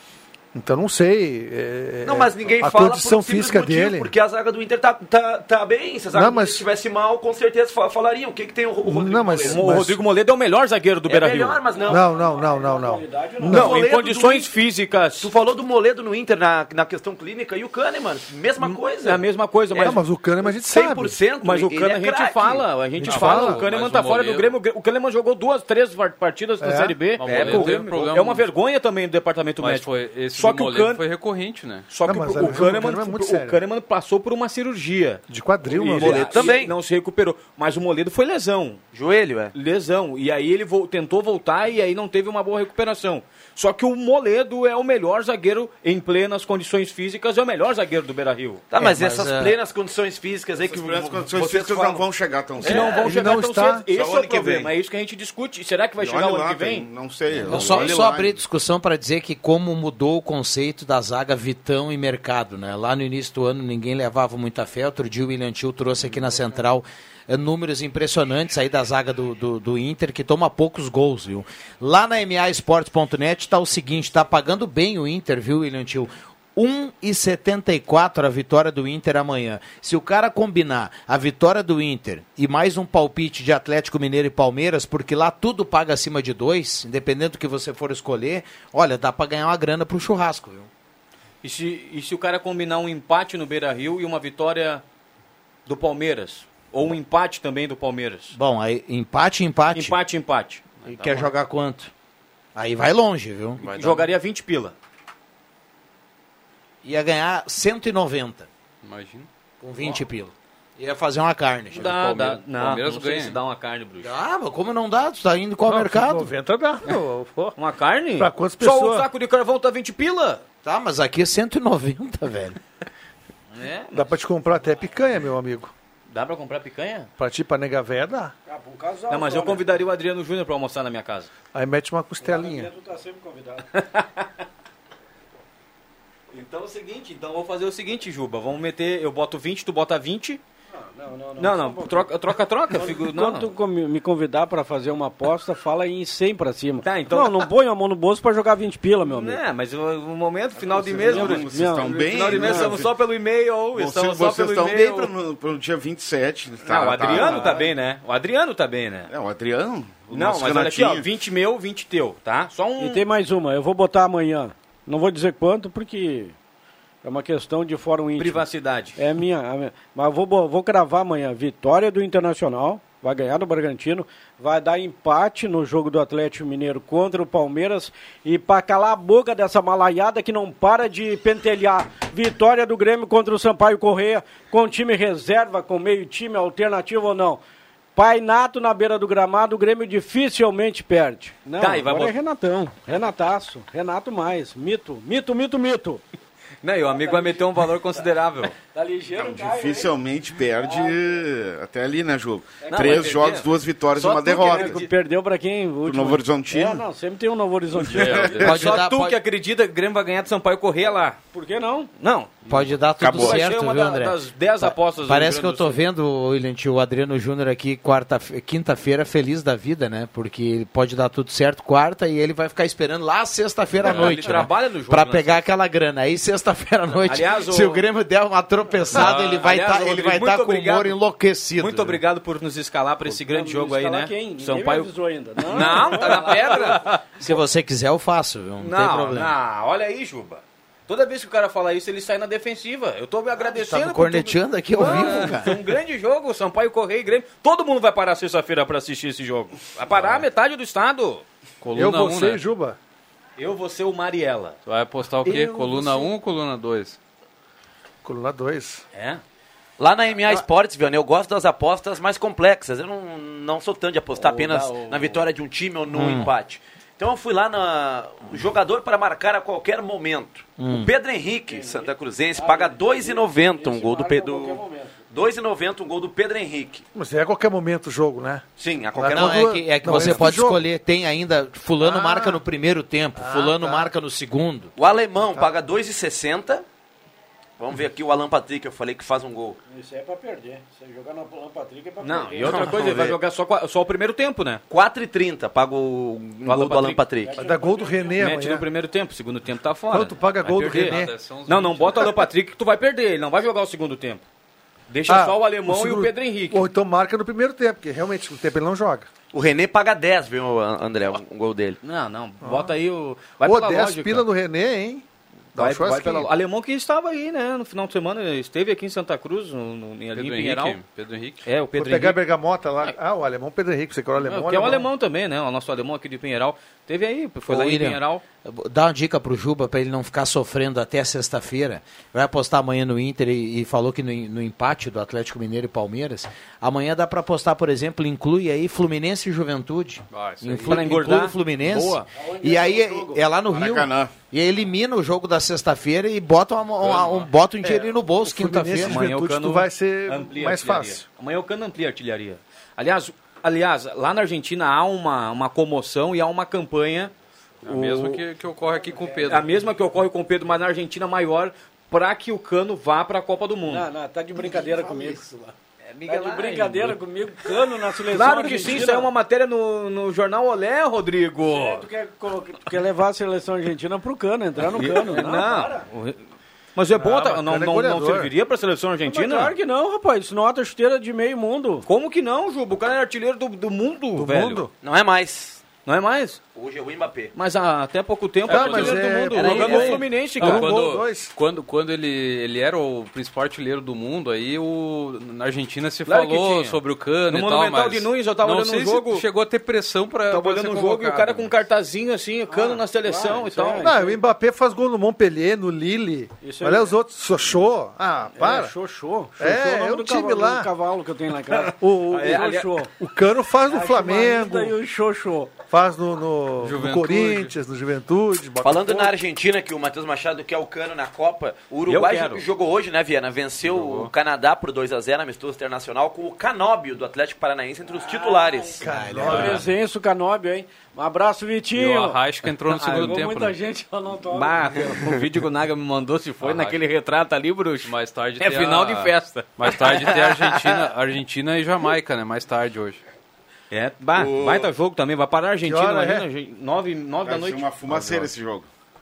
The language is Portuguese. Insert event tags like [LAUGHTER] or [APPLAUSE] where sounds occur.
Então não sei. é, Não, mas ninguém a fala condição por um simples física motivo, dele. Porque a zaga do Inter tá, tá, tá bem. Se a zaga Não, do mas- Inter estivesse mal, com certeza fa- falariam. O que, que tem o Ro- o Rodrigo Não, mas- Moledo? mas- Moledo é o melhor zagueiro do É Beira-Rio. melhor, mas não. Não, não, não, não, não. Não, Não, em Moledo condições físicas. Tu falou do Moledo no Inter na, na questão clínica e o Kahneman, Hum, mesma coisa. É a mesma coisa, mas. Não, mas o Kahneman a gente sabe. 100%, Mas o ele é Kahneman a gente craque. fala, a gente, fala, o Kahneman mas tá o fora do Moledo- Grêmio. O Kahneman jogou duas, três var- partidas na É. Série B. Mas o Moledo o- teve problema é uma muito- vergonha também do departamento Mas médico. foi, esse Só do que o Moledo Kahn- foi recorrente, né? Só Não, que mas o, é- Kahneman, o Kahneman é muito o sério. Kahneman passou por uma cirurgia. De quadril, E meu ele- é. velho. e ele Não se recuperou. Mas o Moledo foi lesão. Joelho, é? Lesão. E aí ele vo- tentou voltar e aí não teve uma boa recuperação. Só que o Moledo é o melhor zagueiro em plenas condições físicas, é o melhor zagueiro do Beira Rio. Tá, mas, essas é. plenas condições físicas aí que As vo- condições vocês físicas falam- não vão chegar tão Que não vão Ele chegar não tão está- cedo. Esse é Só ano o que problema. vem. É isso que a gente discute. Será que vai E chegar olha o ano lá, que vem? tem- não sei. Eu só, Olha só lá, abrir hein. discussão para dizer que como mudou o conceito da zaga Vitão e Mercado, né? Lá no início do ano ninguém levava muita fé, outro dia o William Tio trouxe aqui na Central eh, números impressionantes aí da zaga do, do, do Inter, que toma poucos gols, viu? Lá na maesportes.net tá o seguinte, tá pagando bem o Inter, viu, William Tio? 1,74 a vitória do Inter amanhã. Se o cara combinar a vitória do Inter e mais um palpite de Atlético Mineiro e Palmeiras, porque lá tudo paga acima de dois, independente do que você for escolher, olha, dá pra ganhar uma grana pro churrasco, viu? E se, e se o cara combinar um empate no Beira Rio e uma vitória do Palmeiras? Ou um empate também do Palmeiras? Bom, aí empate, empate. Empate, Tá empate. E quer jogar quanto? Aí vai longe, viu? Jogaria 20 pila. Ia ganhar 190 Imagina. com 20 pila. Ia fazer uma carne. chega. Dá, dá. Palmeiras- Não, Palmeiras não sei ganha. se dá uma carne, Bruxo. Ah, mas como não dá? Tu tá indo qual mercado? 90 dá. ô, pô. Uma carne? Pra quantas Só pessoas? um saco de carvão tá 20 pila? Tá, mas aqui é 190, velho. É, Dá pra te comprar até picanha, meu amigo. dá pra comprar picanha? né? Pra ti, pra nega véia, dá. Não, mas eu convidaria o Adriano Júnior pra almoçar na minha casa. Aí mete uma costelinha. Tu tá sempre convidado. Então é o seguinte, então eu vou fazer o seguinte, Juba. Vamos meter, eu boto 20, tu bota 20. Não, não, não. Não, não, troca, troca, troca. fico- não, Quando não. tu com- me convidar pra fazer uma aposta, fala em 100 pra cima. Tá, então- Não, não põe a mão no bolso pra jogar 20 pila, meu amigo. É, mas o, o momento, final de mês, não, Bruno. vocês estão No um bem, Final de mês, né? estamos só pelo e-mail. Vocês, estamos só vocês pelo estão bem e-mail. para o dia 27. Não, o Adriano tá, bem, né? O Adriano tá bem, né? É, o Adriano? o Não, nosso mas olha aqui, ó, Renatinho. 20 meu, 20 teu, tá? Só um... E tem mais uma, eu vou botar amanhã. Não vou dizer quanto, porque é uma questão de fórum íntimo. Privacidade. É minha, a minha- mas eu vou, bo- vou cravar amanhã. Vitória do Internacional, vai ganhar do Bragantino, vai dar empate no jogo do Atlético Mineiro contra o Palmeiras e para calar a boca dessa malaiada que não para de pentelhar. Vitória do Grêmio contra o Sampaio Correia, com time reserva, com meio time alternativo ou não. Painato na beira do gramado, o Grêmio dificilmente perde. Não, Tá, e vai agora é bot- Renatão, Renataço, Renato mais, mito, mito, mito, mito. Não, e o amigo vai meter um valor considerável. Tá ligeiro, Dificilmente perde até ali, né, jogo? Não, vai Três perder. jogos, duas vitórias e Só uma tu que é derrota. acredita. Perdeu pra quem? O último? Novo Horizontino? É, não, sempre tem um Novo Horizontino. Pode É Só dar, tu pode- que acredita que o Grêmio vai ganhar de Sampaio Correia lá. Por [LAUGHS] que não? Não, Pode dar tudo Acabou. Achei Tá certo, uma viu, da- André? das 10 Pa- apostas do Parece Rio que eu Grande tô do Sul. vendo, William, Tio, o Adriano Júnior aqui quarta, quinta-feira, feliz da vida, né? Porque ele pode dar tudo certo quarta e ele vai ficar esperando lá sexta-feira à Não, noite. ele trabalha no jogo, Pra né? pegar aquela grana. Aí sexta-feira à noite, Aliás, o- se o Grêmio der uma tropeçada, Ah, ele vai aliás, tá- ô, ele Rodrigo, vai muito estar com o humor obrigado. enlouquecido. né? Muito obrigado por nos escalar pra esse grande jogo aí, né? tá Quem? Ninguém me Sampaio. avisou ainda. Não, Não, tá na pedra. Se você quiser, eu faço, viu? [LAUGHS] Não, tem Não, problema. não, olha aí, Juba. Toda vez que o cara fala isso, ele sai na defensiva. Eu tô me agradecendo. Tá me por tudo. corneteando aqui ao Ah, vivo, cara. Foi um grande jogo, Sampaio Correia e Grêmio. Todo mundo vai parar sexta-feira pra assistir esse jogo. Vai parar a metade do estado. Coluna Eu, um, você né? e Juba. Eu vou ser o Mariela. Tu vai postar o quê? Eu coluna vou 1 ou coluna 2? Coluna 2. É? Lá na MA Sports, Vianney, eu gosto das apostas mais complexas. Eu não, não sou tanto de apostar apenas dá, ô. na vitória de um time ou no Hum. empate. Então eu fui lá na o jogador para marcar a qualquer momento. Hum. O Pedro Henrique, Santa Ah, Cruzense, paga 2,90 um gol do Pedro. 2,90 um gol do Pedro Henrique. Mas é a qualquer momento o jogo, né? Sim, a Não, é que, é que você pode escolher. Tem ainda. Fulano Ah. marca no primeiro tempo, Fulano tá. marca no segundo. O alemão Tá. paga 2,60. Vamos ver aqui o Alan Patrick, eu falei que faz um gol. Isso é pra perder. Você jogar na Polão Patrick é pra Não, perder. e outra coisa, ele vai jogar só, qua- só o primeiro tempo, né? 4,30 paga o um gol do Alan Patrick. Dá gol do René Mete amanhã. no primeiro tempo, segundo tempo tá fora. Quanto paga Vai gol do perder. René? Não, não bota o Alan Patrick que tu vai perder, ele não vai jogar o segundo tempo. Deixa Ah, só o alemão e o segundo- Pedro Henrique. Ou então marca no primeiro tempo, porque realmente no segundo tempo ele não joga. O René paga 10, viu, An- André, um um gol dele. Não, não, bota aí o vai Pô, pela 10 lógica. pila no René, hein? Dá vai, um churrasquinho. vai pela... Ah, Alemão que estava aí, né, no final de semana, esteve aqui em Santa Cruz, no, no, em- ali em Pedro Pinheiral. Henrique? Pedro Henrique? É, o Vou Pedro pegar a Henrique. bergamota lá. Ah, o alemão Pedro Henrique, você que é o alemão. que é um alemão também, né? O nosso alemão aqui de Pinheiral. Teve aí, foi Ô, lá William, em Pinheiral. Dá uma dica pro Juba pra ele não ficar sofrendo até sexta-feira. Vai apostar amanhã no Inter e, e falou que no, no empate do Atlético Mineiro e Palmeiras. Amanhã dá pra apostar, por exemplo, inclui aí Fluminense e Juventude. Ah, isso aí. Inclui, Pra inclui engordar. o Fluminense. Boa. E aí é, é lá no Maracanã. Rio. E aí elimina o jogo da sexta-feira e bota, uma- uma- um, bota um É, dinheiro no bolso quinta-feira. Fluminense Juventude, tu vai ser amplia mais a artilharia. fácil. Amanhã o Cano amplia a artilharia. Aliás, aliás, lá na Argentina há uma, uma comoção e há uma campanha. É o mesmo que, que ocorre aqui com o Pedro. A mesma que ocorre com o Pedro, mas na Argentina maior, para que o Cano vá para a Copa do Mundo. Não, não, tá de brincadeira comigo. Tá de lá, brincadeira comigo, cano na seleção. Claro que sim, argentina. isso é uma matéria no, no jornal Olé, Rodrigo. Tu quer, colocar- tu quer levar a seleção argentina pro cano, entrar no cano. Não, para. Não. Mas é bom, Ah, tá- mas não, Cano é não, não goleador. serviria para a seleção Mas argentina? claro que não, rapaz. Isso nota chuteira de meio mundo. Como que não, Juba? O cara é artilheiro do, do mundo, Do velho. mundo? Não é mais. Não é mais? Hoje é o Mbappé. Mas há até pouco tempo Tá, era o mas artilheiro é- do mundo. peraí, Jogando no peraí. Fluminense, Não, cara. um gol, quando, dois. quando, quando ele, ele era o principal artilheiro do mundo, aí o, na Argentina se Claro que falou tinha. sobre o Cano No e tal, Monumental mas... de Nunes, eu tava não olhando sei um se jogo- chegou a ter pressão pra Tava pra olhando ser um jogo e é o cara convocado. com um cartazinho assim, cano na seleção e tal. Não, o Mbappé faz gol no Montpellier, no Lille. Isso aí. Olha os outros, Sochô. Ah, para. É, xoxô. Xoxô É, o nome é um do time cavalo, lá. do cavalo que eu tenho lá em casa. O, o, É, xoxô. o Cano faz Ah, no A Flamengo, Juanita E o xoxô. tá faz no, no- no, Juventude. Corinthians, no Juventude. Falando Botafogo. na Argentina, que o Matheus Machado quer o cano na Copa, o Uruguai Eu quero. jogou hoje, né, Viana? Venceu o Canadá por 2x0 amistoso internacional com o Canóbio do Atlético Paranaense entre os titulares. Ah. Presença, o Canóbio, hein? Um abraço, E o Vitinho. Arrasca entrou no Ah, segundo jogou tempo. muita né? gente lá no top. Bah, o vídeo que o Naga me mandou, se foi, Ah, naquele retrato ali, bruxo. Mais tarde É tem final a- de festa. Mais tarde tem a Argentina, Argentina e Jamaica, né? Mais tarde hoje. É, bah, baita jogo também, vai parar a Argentina Que hora ali, é? na Argen- nove, Vai nove da ser noite. uma fumaceira esse jogo.